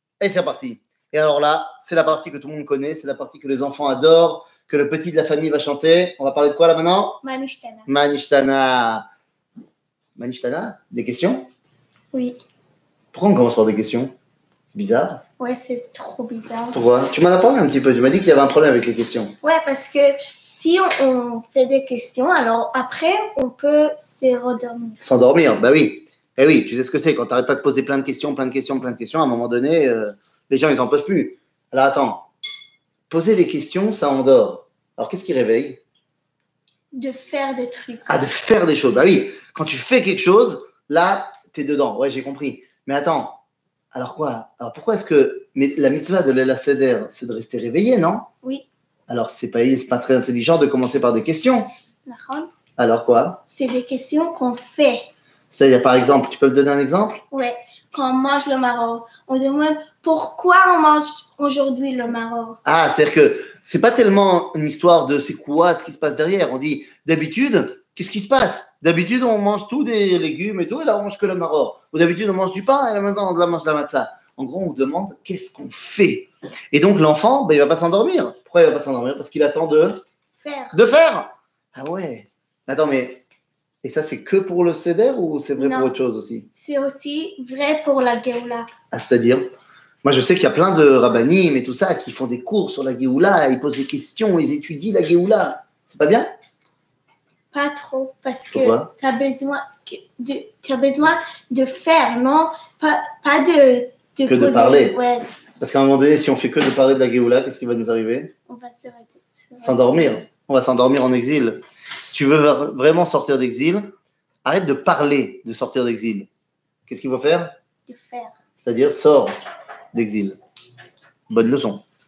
Et c'est parti. Et alors là, c'est la partie que tout le monde connaît, c'est la partie que les enfants adorent, que le petit de la famille va chanter. On va parler de quoi là maintenant Manishtana. Manishtana. Manishtana Des questions Oui. Pourquoi on commence par des questions C'est bizarre. Ouais, c'est trop bizarre. Pourquoi Tu m'en as parlé un petit peu, tu m'as dit qu'il y avait un problème avec les questions. Ouais, parce que si on, on fait des questions, alors après, on peut se redormir. S'endormir, bah oui. Eh oui, tu sais ce que c'est, quand t'arrêtes pas de poser plein de questions, plein de questions, plein de questions, à un moment donné, euh, les gens, ils en peuvent plus. Alors attends, poser des questions, ça endort. Alors qu'est-ce qui réveille De faire des trucs. Ah, de faire des choses. Bah oui, quand tu fais quelque chose, là, t'es dedans. Ouais, j'ai compris. Mais attends, alors quoi Alors pourquoi est-ce que mais la mitzvah de l'Ela Seder, c'est de rester réveillé, non Oui, Alors c'est pas, c'est pas très intelligent de commencer par des questions. Nahon. Alors quoi C'est des questions qu'on fait. C'est-à-dire, par exemple, tu peux me donner un exemple Ouais. Quand on mange le maror, on demande pourquoi on mange aujourd'hui le maror. Ah, c'est-à-dire que c'est pas tellement une histoire de c'est quoi ce qui se passe derrière. On dit d'habitude, qu'est-ce qui se passe D'habitude, on mange tous des légumes et tout, et là, on mange que le maror. Ou d'habitude, on mange du pain, et là, maintenant, on mange de la matzah. En gros, on demande qu'est-ce qu'on fait Et donc, l'enfant, ben, il va pas s'endormir. Pourquoi il va pas s'endormir Parce qu'il attend de, Faire. de faire. Ah ouais. Attends, mais. Et ça, c'est que pour le CEDER ou c'est vrai Non. pour autre chose aussi C'est aussi vrai pour la Géoula. ah, C'est-à-dire moi, je sais qu'il y a plein de rabbinim et tout ça qui font des cours sur la Géoula, ils posent des questions, ils étudient la Géoula. C'est pas bien Pas trop, parce Pourquoi que tu as besoin que- de t'as besoin de faire, non Pas, pas de, de Que de parler. Ouais, Parce qu'à un moment donné, si on fait que de parler de la Géoula, qu'est-ce qui va nous arriver on va se rater- se rater. S'endormir. On va s'endormir en exil. Si tu veux va- vraiment sortir d'exil, arrête de parler de sortir d'exil. Qu'est-ce qu'il faut faire De faire. C'est-à-dire, sors d'exil. Bonne leçon.